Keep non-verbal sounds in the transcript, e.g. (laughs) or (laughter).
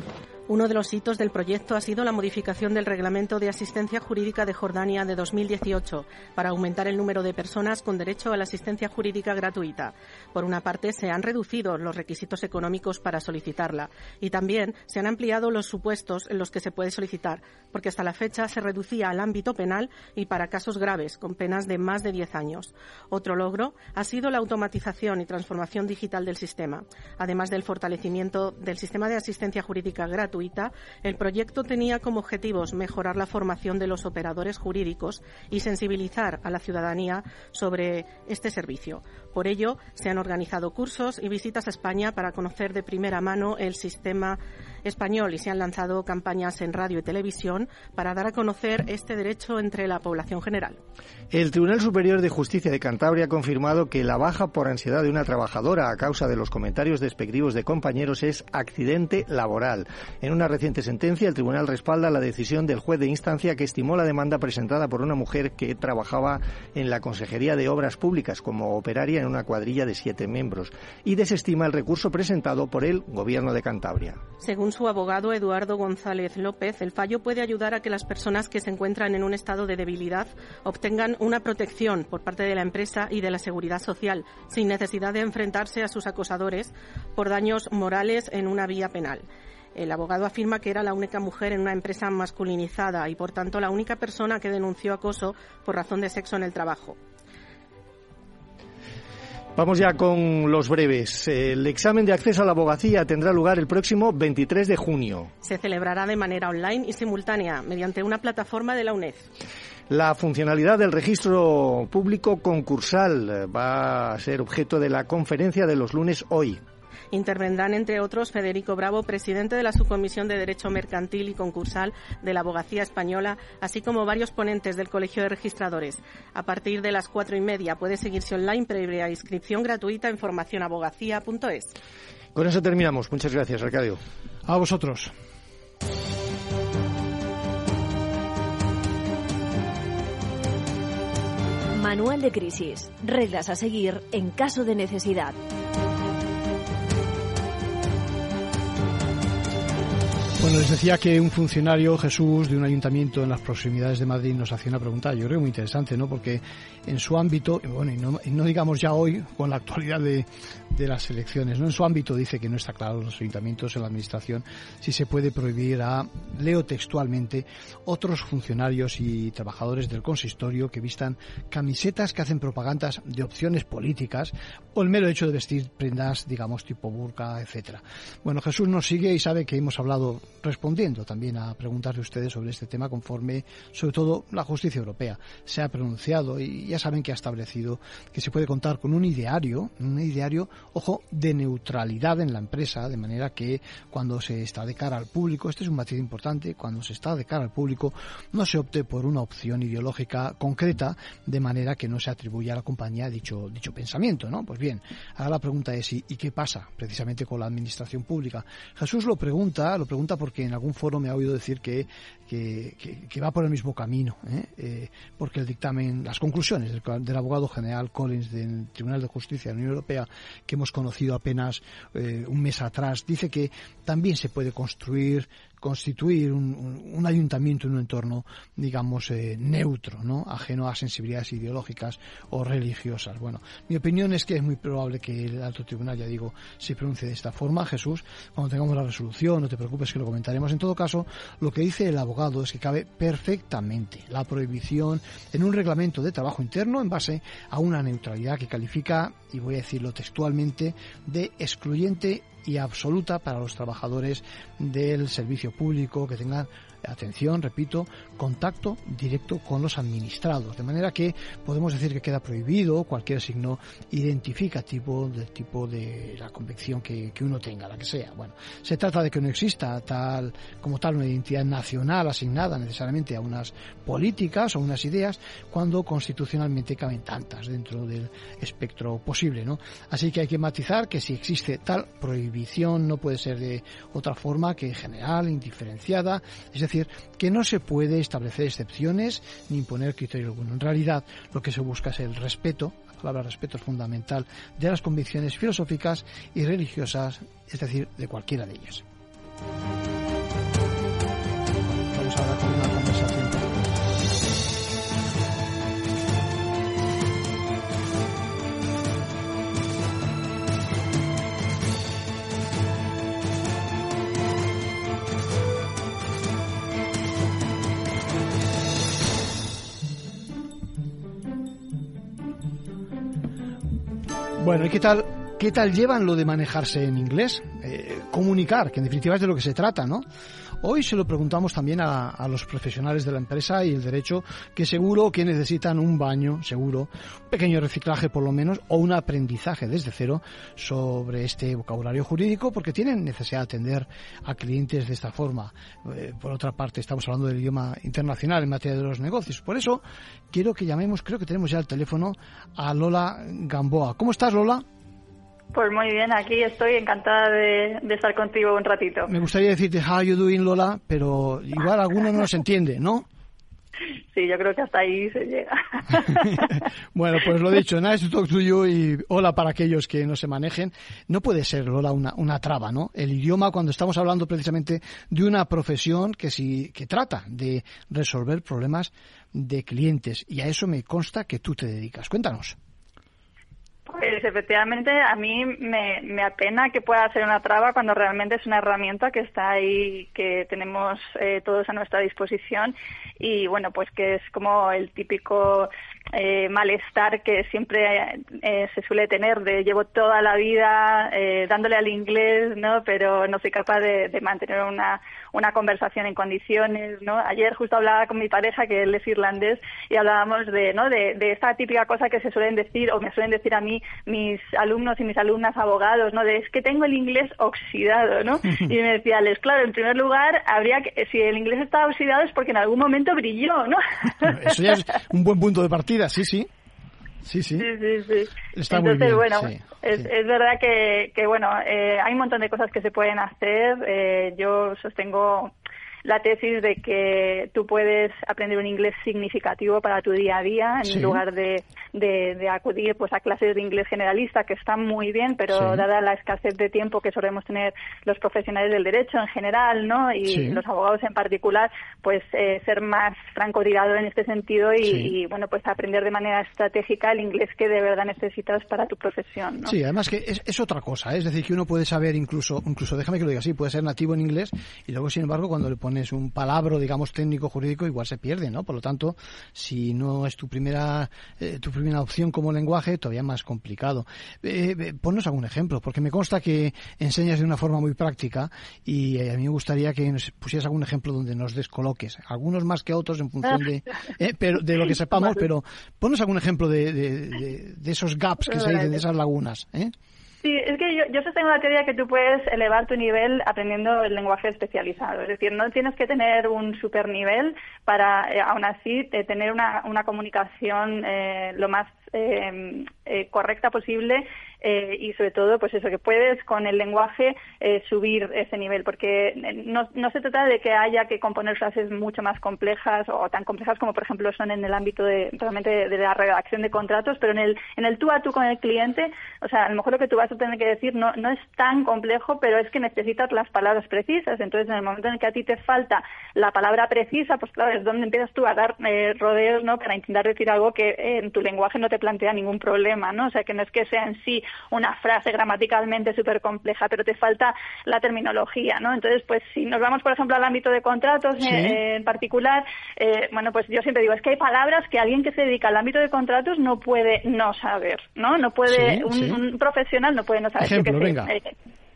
Uno de los hitos del proyecto ha sido la modificación del Reglamento de Asistencia Jurídica de Jordania de 2018 para aumentar el número de personas con derecho a la asistencia jurídica gratuita. Por una parte, se han reducido los requisitos económicos para solicitarla y también se han ampliado los supuestos en los que se puede solicitar, porque hasta la fecha se reducía al ámbito penal y para casos graves, con penas de más de 10 años. Otro logro ha sido la automatización y transformación digital del sistema, además del fortalecimiento del sistema de asistencia jurídica gratuita el proyecto tenía como objetivos mejorar la formación de los operadores jurídicos y sensibilizar a la ciudadanía sobre este servicio. Por ello, se han organizado cursos y visitas a España para conocer de primera mano el sistema español y se han lanzado campañas en radio y televisión para dar a conocer este derecho entre la población general. El Tribunal Superior de Justicia de Cantabria ha confirmado que la baja por ansiedad de una trabajadora a causa de los comentarios despectivos de compañeros es accidente laboral. En una reciente sentencia, el tribunal respalda la decisión del juez de instancia que estimó la demanda presentada por una mujer que trabajaba en la Consejería de Obras Públicas como operaria en una cuadrilla de siete miembros y desestima el recurso presentado por el Gobierno de Cantabria. Según su abogado Eduardo González López, el fallo puede ayudar a que las personas que se encuentran en un estado de debilidad obtengan una protección por parte de la empresa y de la seguridad social, sin necesidad de enfrentarse a sus acosadores por daños morales en una vía penal. El abogado afirma que era la única mujer en una empresa masculinizada y, por tanto, la única persona que denunció acoso por razón de sexo en el trabajo. Vamos ya con los breves. El examen de acceso a la abogacía tendrá lugar el próximo 23 de junio. Se celebrará de manera online y simultánea mediante una plataforma de la UNED. La funcionalidad del registro público concursal va a ser objeto de la conferencia de los lunes hoy. Intervendrán, entre otros, Federico Bravo, presidente de la Subcomisión de Derecho Mercantil y Concursal de la Abogacía Española, así como varios ponentes del Colegio de Registradores. A partir de las cuatro y media puede seguirse online previa inscripción gratuita en formacionabogacía.es. Con eso terminamos. Muchas gracias, Arcadio. A vosotros. Manual de crisis. Reglas a seguir en caso de necesidad. Bueno, les decía que un funcionario, Jesús, de un ayuntamiento en las proximidades de Madrid nos hacía una pregunta, yo creo muy interesante, ¿no? Porque en su ámbito, bueno, y no, y no digamos ya hoy con la actualidad de, de, las elecciones, ¿no? En su ámbito dice que no está claro los ayuntamientos, en la administración, si se puede prohibir a, leo textualmente, otros funcionarios y trabajadores del consistorio que vistan camisetas que hacen propagandas de opciones políticas o el mero hecho de vestir prendas, digamos, tipo burka, etcétera. Bueno, Jesús nos sigue y sabe que hemos hablado respondiendo también a preguntas de ustedes sobre este tema conforme, sobre todo, la justicia europea se ha pronunciado y ya saben que ha establecido que se puede contar con un ideario, un ideario, ojo, de neutralidad en la empresa, de manera que cuando se está de cara al público, este es un matiz importante, cuando se está de cara al público, no se opte por una opción ideológica concreta, de manera que no se atribuya a la compañía dicho, dicho pensamiento, ¿no? Pues bien, ahora la pregunta es, ¿y, qué pasa precisamente con la administración pública? Jesús lo pregunta, lo pregunta porque en algún foro me ha oído decir que, que, va por el mismo camino, ¿eh? Eh, porque el dictamen, las conclusiones del, abogado general Collins del Tribunal de Justicia de la Unión Europea, que hemos conocido apenas eh, un mes atrás, dice que también se puede construir constituir un, ayuntamiento en un entorno, digamos, eh, neutro, ¿no? ajeno a sensibilidades ideológicas o religiosas. Bueno, mi opinión es que es muy probable que el alto tribunal, ya digo, se pronuncie de esta forma. Jesús, cuando tengamos la resolución, no te preocupes que lo comentaremos. En todo caso, lo que dice el abogado es que cabe perfectamente la prohibición en un reglamento de trabajo interno en base a una neutralidad que califica, y voy a decirlo textualmente, de excluyente y absoluta para los trabajadores del servicio público que tengan atención, repito, contacto directo con los administrados, de manera que podemos decir que queda prohibido cualquier signo identificativo del tipo de la convicción que, uno tenga, la que sea. Bueno, se trata de que no exista tal como tal una identidad nacional asignada necesariamente a unas políticas o unas ideas cuando constitucionalmente caben tantas dentro del espectro posible, ¿no? Así que hay que matizar que si existe tal prohibición no puede ser de otra forma que general, indiferenciada, que no se puede establecer excepciones ni imponer criterio alguno. En realidad, lo que se busca es el respeto, la palabra respeto es fundamental, de las convicciones filosóficas y religiosas, es decir, de cualquiera de ellas. Bueno, ¿y qué tal, qué tal llevan lo de manejarse en inglés? Eh, comunicar, que en definitiva es de lo que se trata, ¿no? Hoy se lo preguntamos también a, los profesionales de la empresa y el derecho, que seguro que necesitan un baño, seguro, un pequeño reciclaje por lo menos, o un aprendizaje desde cero sobre este vocabulario jurídico, porque tienen necesidad de atender a clientes de esta forma. Eh, por otra parte, estamos hablando del idioma internacional en materia de los negocios. Por eso, quiero que llamemos, creo que tenemos ya el teléfono, a Lola Gamboa. ¿Cómo estás, Lola? Pues muy bien, aquí estoy encantada de, estar contigo un ratito. Me gustaría decirte how you doing Lola, pero igual alguno no nos entiende, ¿no? (laughs) Sí, yo creo que hasta ahí se llega. (laughs) bueno, pues lo dicho, nice to talk to you y hola para aquellos que no se manejen. No puede ser, Lola, una, una traba, ¿no? El idioma cuando estamos hablando precisamente de una profesión que, sí, que trata de resolver problemas de clientes y a eso me consta que tú te dedicas. Cuéntanos. Pues efectivamente, a mí me, me apena que pueda ser una traba cuando realmente es una herramienta que está ahí, que tenemos eh, todos a nuestra disposición. Y bueno, pues que es como el típico eh, malestar que siempre eh, se suele tener de llevo toda la vida eh, dándole al inglés, ¿no? Pero no soy capaz de, de, mantener una, una conversación en condiciones, ¿no? Ayer justo hablaba con mi pareja que él es irlandés y hablábamos de, ¿no? De, de esta típica cosa que se suelen decir o me suelen decir a mí mis alumnos y mis alumnas abogados, ¿no? De es que tengo el inglés oxidado, ¿no? (laughs) Y me decía, les, claro, en primer lugar habría que si el inglés está oxidado es porque en algún momento brilló, ¿no? Eso ya es un buen punto de partida sí, sí. Sí, sí. Sí, sí, Entonces, bueno, es, es, verdad que, que bueno, eh, hay un montón de cosas que se pueden hacer. Eh, yo sostengo la tesis de que tú puedes aprender un inglés significativo para tu día a día en lugar de, de, acudir pues a clases de inglés generalista que están muy bien, pero dada la escasez de tiempo que solemos tener los profesionales del derecho en general, ¿no? Y los abogados en particular, pues eh, ser más francotirador en este sentido y, bueno, pues aprender de manera estratégica el inglés que de verdad necesitas para tu profesión, ¿no? Sí, además que es, otra cosa, ¿eh? es decir, que uno puede saber incluso, incluso déjame que lo diga así, puede ser nativo en inglés y luego, sin embargo, cuando le pones un palabra, digamos, técnico jurídico, igual se pierde, ¿no? Por lo tanto, si no es tu primera, eh, tu primera opción como lenguaje, todavía más complicado. Eh, eh, ponnos algún ejemplo, porque me consta que enseñas de una forma muy práctica y a mí me gustaría que nos pusieras algún ejemplo donde nos descoloques, algunos más que otros en función de, (laughs) pero, de lo que sepamos, pero ponnos algún ejemplo de, de, esos gaps que se dicen, de esas lagunas. ¿eh? Sí, es que yo, yo sostengo la teoría que tú puedes elevar tu nivel aprendiendo el lenguaje especializado. Es decir, no tienes que tener un super nivel para, eh, aún así, eh, tener una, una comunicación eh, lo más eh, eh, correcta posible eh, y sobre todo pues eso que puedes con el lenguaje eh, subir ese nivel porque no, no, se trata de que haya que componer frases mucho más complejas o tan complejas como por ejemplo son en el ámbito de realmente de, la redacción de contratos pero en el en el tú a tú con el cliente o sea a lo mejor lo que tú vas a tener que decir no no es tan complejo pero es que necesitas las palabras precisas. Entonces en el momento en el que a ti te falta la palabra precisa pues claro es donde empiezas tú a dar rodeos no para intentar decir algo que en tu lenguaje no te plantea ningún problema, ¿no? O sea, que no es que sea en sí una frase gramaticalmente súper compleja, pero te falta la terminología, ¿no? Entonces, pues si nos vamos, por ejemplo, al ámbito de contratos eh, en particular, eh, bueno, pues yo siempre digo, es que hay palabras que alguien que se dedica al ámbito de contratos no puede no saber, ¿no? No puede, un, profesional no puede no saber. Ejemplo, venga. Eh,